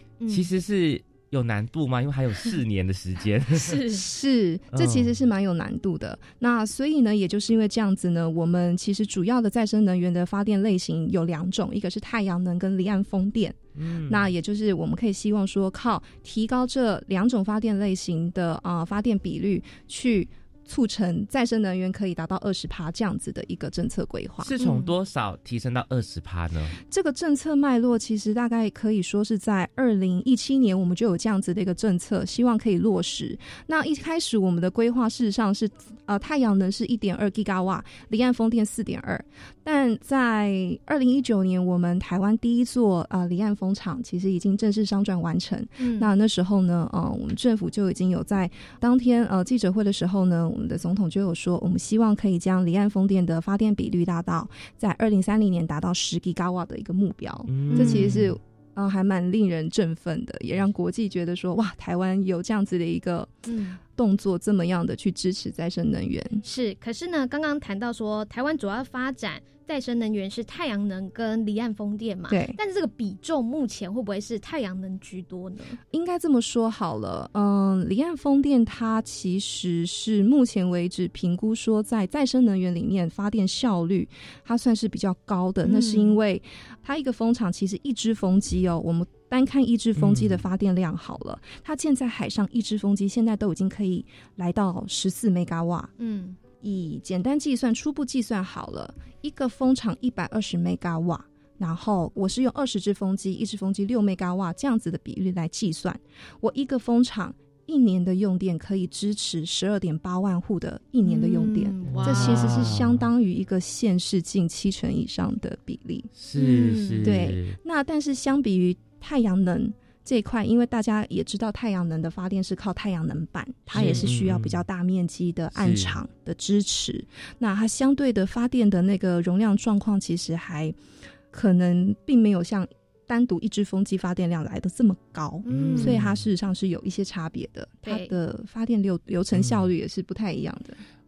其实是。有难度吗？因为还有四年的时间。是是，这其实是蛮有难度的。那所以呢，也就是因为这样子呢，我们其实主要的再生能源的发电类型有两种，一个是太阳能跟离岸风电。嗯，那也就是我们可以希望说，靠提高这两种发电类型的啊发电比率去。促成再生能源可以达到二十趴这样子的一个政策规划，是从多少提升到二十趴呢？这个政策脉络其实大概可以说是在二零一七年，我们就有这样子的一个政策，希望可以落实。那一开始我们的规划事实上是，呃，太阳能是一点二 Giga 瓦，离岸风电四点二。但在二零一九年，我们台湾第一座呃离岸风场其实已经正式商转完成。嗯，那那时候呢，呃，我们政府就已经有在当天呃记者会的时候呢。我们的总统就有说，我们希望可以将离岸风电的发电比率达到在二零三零年达到十吉瓦的一个目标。这其实是啊，还蛮令人振奋的，也让国际觉得说，哇，台湾有这样子的一个动作，这么样的去支持再生能源。是，可是呢，刚刚谈到说，台湾主要发展。再生能源是太阳能跟离岸风电嘛？对。但是这个比重目前会不会是太阳能居多呢？应该这么说好了，嗯，离岸风电它其实是目前为止评估说在再生能源里面发电效率它算是比较高的。那是因为它一个风场其实一只风机哦，我们单看一只风机的发电量好了，它建在海上一只风机现在都已经可以来到十四 mega 瓦。嗯。以简单计算，初步计算好了，一个风场一百二十 mega 瓦，然后我是用二十只风机，一只风机六 mega 瓦这样子的比率来计算，我一个风场一年的用电可以支持十二点八万户的一年的用电，这其实是相当于一个县市近七成以上的比例。是是，对。那但是相比于太阳能。这一块，因为大家也知道，太阳能的发电是靠太阳能板，它也是需要比较大面积的暗场的支持。那它相对的发电的那个容量状况，其实还可能并没有像单独一支风机发电量来的这么高，嗯所以它事实上是有一些差别的，它的发电流流程效率也是不太一样的。